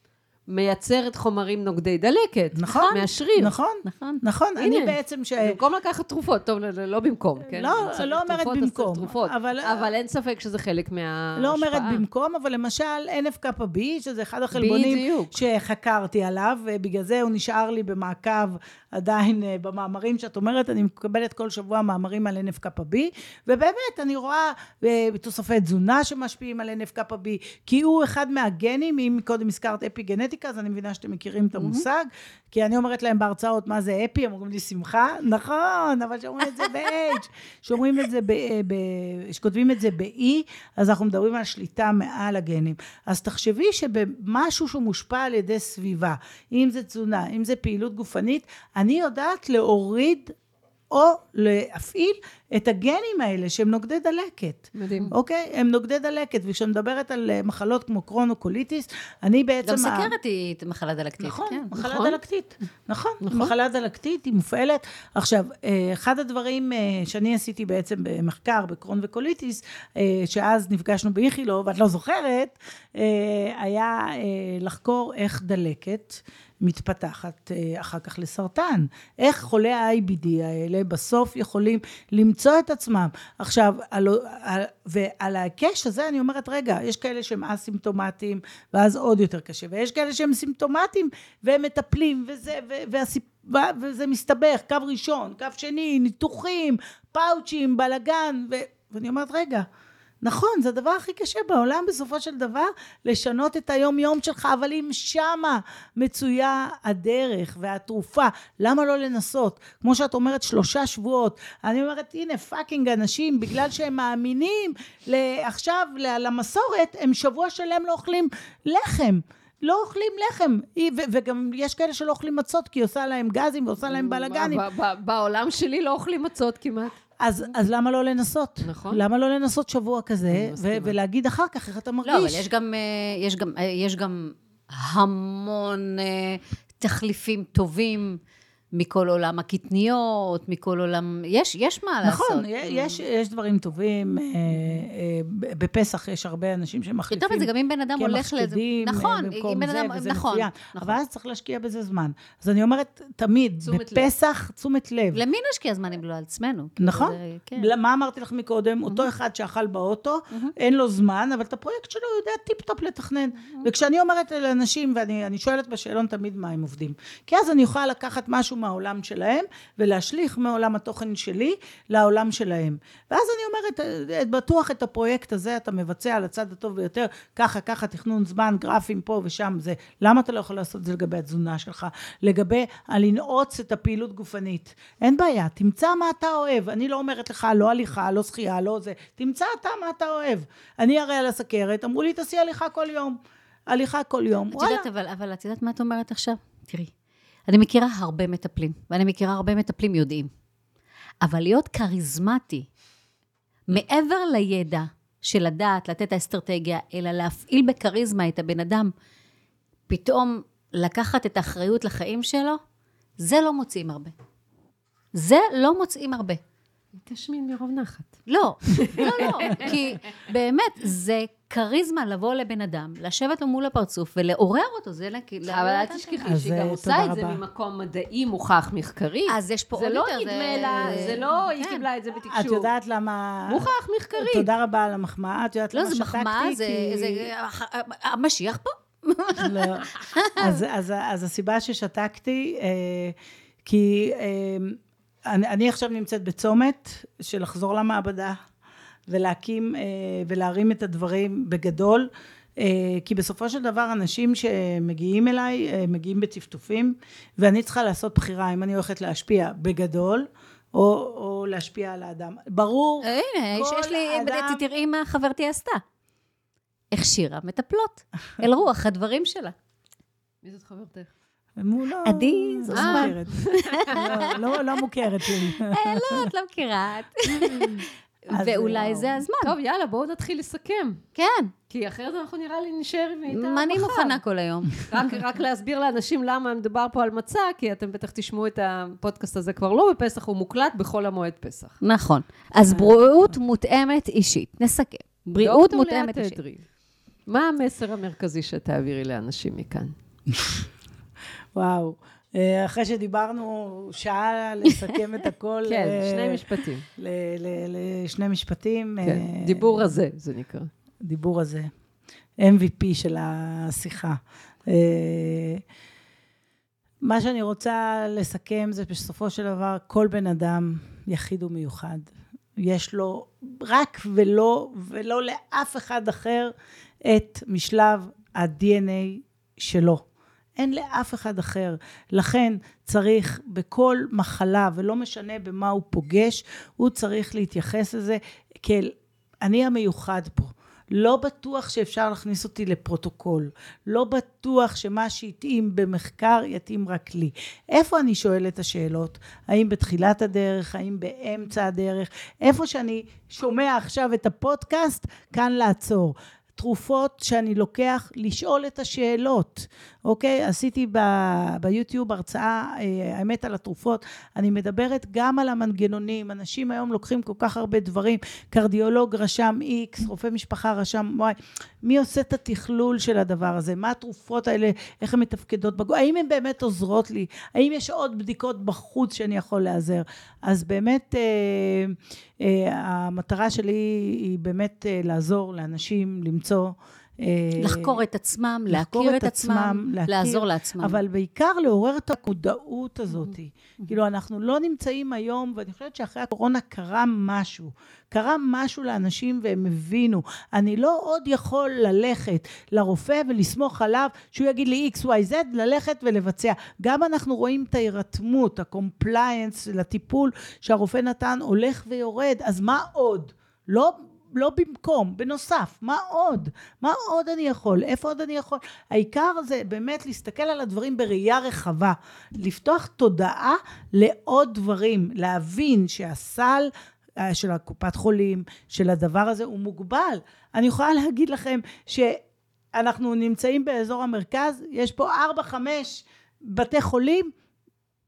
מייצרת חומרים נוגדי דלקת. נכון, מהשריר. נכון, נכון. נכון. אני הנה. בעצם ש... במקום לקחת תרופות, טוב, לא- לא לא במקום, כן? לא, לא אומרת במקום, תרופות. אבל- אבל אין ספק שזה חלק מההשפעה. לא אומרת במקום, אבל למשל NFKB, שזה אחד החלבונים בדיוק. שחקרתי עליו, ובגלל זה הוא נשאר לי במעקב עדיין אה, במאמרים שאת אומרת, אני מקבלת כל שבוע מאמרים על NFKB, ובאמת, אני רואה אה, תוספי תזונה שמשפיעים על NFKB, כי הוא אחד מהגנים, אם קודם הזכרת אפי גנטיקה, אז אני מבינה שאתם מכירים את המושג, כי אני אומרת להם בהרצאות מה זה אפי, הם אומרים לי שמחה, נכון, אבל שאומרים את זה ב-H, שאומרים את זה, ב, ב, שכותבים את זה ב-E, אז אנחנו מדברים על שליטה מעל הגנים. אז תחשבי שבמשהו שהוא מושפע על ידי סביבה, אם זה תזונה, אם זה פעילות גופנית, אני יודעת להוריד או להפעיל את הגנים האלה שהם נוגדי דלקת. מדהים. אוקיי? הם נוגדי דלקת, וכשאני מדברת על אה, מחלות כמו קרונוקוליטיס, אני בעצם... גם ה- סכרת היא מחלה דלקתית. נכון, כן. מחלה נכון. דלקתית. נכון, נכון. מחלה דלקתית, היא מופעלת. עכשיו, אה, אחד הדברים אה, שאני עשיתי בעצם במחקר בקרון וקוליטיס, שאז נפגשנו באיכילוב, את לא זוכרת, היה לחקור איך דלקת מתפתחת אחר כך לסרטן. איך חולי ה-IBD האלה בסוף יכולים למצוא את עצמם. עכשיו, על, על, ועל ההיקש הזה אני אומרת, רגע, יש כאלה שהם אסימפטומטיים, ואז עוד יותר קשה, ויש כאלה שהם סימפטומטיים, והם מטפלים, וזה, ו, והסיפ... וזה מסתבך, קו ראשון, קו שני, ניתוחים, פאוצ'ים, בלאגן. ואני אומרת, רגע, נכון, זה הדבר הכי קשה בעולם בסופו של דבר, לשנות את היום-יום שלך, אבל אם שמה מצויה הדרך והתרופה, למה לא לנסות? כמו שאת אומרת, שלושה שבועות. אני אומרת, הנה, פאקינג אנשים, בגלל שהם מאמינים עכשיו למסורת, הם שבוע שלם לא אוכלים לחם. לא אוכלים לחם, ו- וגם יש כאלה שלא אוכלים מצות כי היא עושה להם גזים ועושה להם בלאגנים. בעולם שלי לא אוכלים מצות כמעט. אז, אז למה לא לנסות? נכון. למה לא לנסות שבוע כזה. ו- ולהגיד אחר כך איך אתה מרגיש? לא, אבל יש גם, אה, יש גם, אה, יש גם המון אה, תחליפים טובים מכל עולם הקטניות, מכל עולם, יש, יש מה לעשות. נכון, יש, יש דברים טובים, אה, אה, בפסח יש הרבה אנשים שמחליפים. יותר מזה, גם אם בן אדם הולך לזה, קמח נכון, במקום אם בן זה, אדם, וזה נכון, מצוין. נכון. אבל אז צריך להשקיע בזה זמן. אז אני אומרת, תמיד, תשומת לב. בפסח, תשומת לב. למי נשקיע זמן אם לא על עצמנו? כאילו, נכון. זה- כן. מה אמרתי לך מקודם? אותו אחד שאכל באוטו, אין לו זמן, אבל את הפרויקט שלו הוא יודע טיפ-טופ לתכנן. וכשאני אומרת לאנשים, ואני אני שואלת בשאלון תמיד מה הם עובדים, כי אז אני יכולה לקחת משהו מהעולם שלהם, ולהשליך מעולם התוכן שלי לעולם שלהם. ואז אני אומרת, "אה, בטוח את הפרויקט הזה אתה מבצע על הצד הטוב ביותר, ככה, ככה, תכנון זמן, גרפים פה ושם, זה. למה אתה לא יכול לעשות את זה לגבי התזונה שלך? לגבי הלנעוץ את הפעילות גופנית. אין בעיה, תמצא מה אתה אוהב. אני לא אומרת לך, לא הליכה, לא שחייה, לא זה. תמצא אתה מה אתה אוהב. אני הרי על הסכרת, אמרו לי, תעשי הליכה כל יום. הליכה כל יום. את וואלה. יודעת, אבל, אבל את יודעת מה את אומרת עכשיו? תראי, אני מכירה הרבה מטפלים, ואני מכירה הרבה מטפלים יודעים. אבל להיות כריזמטי, מעבר לידע של לדעת, לתת האסטרטגיה, אלא להפעיל בכריזמה את הבן אדם, פתאום לקחת את האחריות לחיים שלו, זה לא מוצאים הרבה. זה לא מוצאים הרבה. תשמין מרוב נחת. לא, לא, לא, כי באמת, זה כריזמה לבוא לבן אדם, לשבת לו מול הפרצוף ולעורר אותו, זה like, אבל לעורר אל תשכחי שהיא אה, גם תודה עושה את זה. ממקום מדעי מוכח מחקרי. אז יש פה זה עוד לא יותר, נדמה לה, זה לא, היא כן. קיבלה את זה בתקשור. את יודעת למה... מוכח מחקרית. תודה רבה על המחמאה. את יודעת לא, למה זה שתקתי? מחמאה, זה, כי- זה, המשיח פה? לא. אז, אז, אז הסיבה ששתקתי, אה, כי אה, אני, אני עכשיו נמצאת בצומת של לחזור למעבדה ולהקים אה, ולהרים את הדברים בגדול. אה, כי בסופו של דבר אנשים שמגיעים אליי אה, מגיעים בטפטופים ואני צריכה לעשות בחירה אם אני הולכת להשפיע בגדול או, או להשפיע על האדם. ברור, הנה, יש, כל יש לי, אדם- תראי מה חברתי עשתה. הכשירה מטפלות, אל רוח הדברים שלה. מי זאת חברתך? מו, לא, עדי לא זוסמן. מוכרת. לא, לא, לא מוכרת לי. אה, לא, את לא מכירה. ואולי אה, זה הזמן. טוב, יאללה, בואו נתחיל לסכם. כן, כי אחרת אנחנו נראה לי נשאר עם איתה מה אני מחר. מוכנה כל היום? רק, רק להסביר לאנשים למה מדובר פה על מצה, כי אתם בטח תשמעו את הפודקאסט הזה כבר לא בפסח, הוא מוקלט בכל המועד פסח. נכון. אז בריאות מותאמת אישית. נסכם. בריאות מותאמת אישית. מה המסר המרכזי שתעבירי לאנשים מכאן? וואו. אה, אחרי שדיברנו שעה לסכם את הכל. כן, אה, שני משפטים. לשני משפטים. כן, אה, דיבור רזה, זה נקרא. דיבור הזה. MVP של השיחה. מה שאני רוצה לסכם זה בסופו של דבר, כל בן אדם יחיד ומיוחד. יש לו רק ולא, ולא לאף אחד אחר, את משלב ה-DNA שלו. אין לאף אחד אחר. לכן צריך בכל מחלה, ולא משנה במה הוא פוגש, הוא צריך להתייחס לזה כאל אני המיוחד פה. לא בטוח שאפשר להכניס אותי לפרוטוקול. לא בטוח שמה שהתאים במחקר יתאים רק לי. איפה אני שואל את השאלות? האם בתחילת הדרך? האם באמצע הדרך? איפה שאני שומע עכשיו את הפודקאסט, כאן לעצור. תרופות שאני לוקח, לשאול את השאלות, אוקיי? עשיתי ב- ביוטיוב הרצאה, אה, האמת על התרופות, אני מדברת גם על המנגנונים, אנשים היום לוקחים כל כך הרבה דברים, קרדיולוג רשם X, רופא משפחה רשם Y, מי עושה את התכלול של הדבר הזה? מה התרופות האלה, איך הן מתפקדות בגוף? האם הן באמת עוזרות לי? האם יש עוד בדיקות בחוץ שאני יכול להיעזר? אז באמת, אה, אה, המטרה שלי היא באמת לעזור לאנשים למצוא... אה, לחקור את עצמם, לחקור להכיר את את עצמם, עצמם, להכיר, לעזור לעצמם. אבל בעיקר לעורר את המודעות הזאת. כאילו, אנחנו לא נמצאים היום, ואני חושבת שאחרי הקורונה קרה משהו. קרה משהו לאנשים והם הבינו. אני לא עוד יכול ללכת לרופא ולסמוך עליו שהוא יגיד לי XYZ, ללכת ולבצע. גם אנחנו רואים את ההירתמות, הקומפליינס לטיפול שהרופא נתן הולך ויורד. אז מה עוד? לא לא במקום, בנוסף, מה עוד? מה עוד אני יכול? איפה עוד אני יכול? העיקר זה באמת להסתכל על הדברים בראייה רחבה, לפתוח תודעה לעוד דברים, להבין שהסל אה, של הקופת חולים, של הדבר הזה, הוא מוגבל. אני יכולה להגיד לכם שאנחנו נמצאים באזור המרכז, יש פה ארבע, חמש בתי חולים,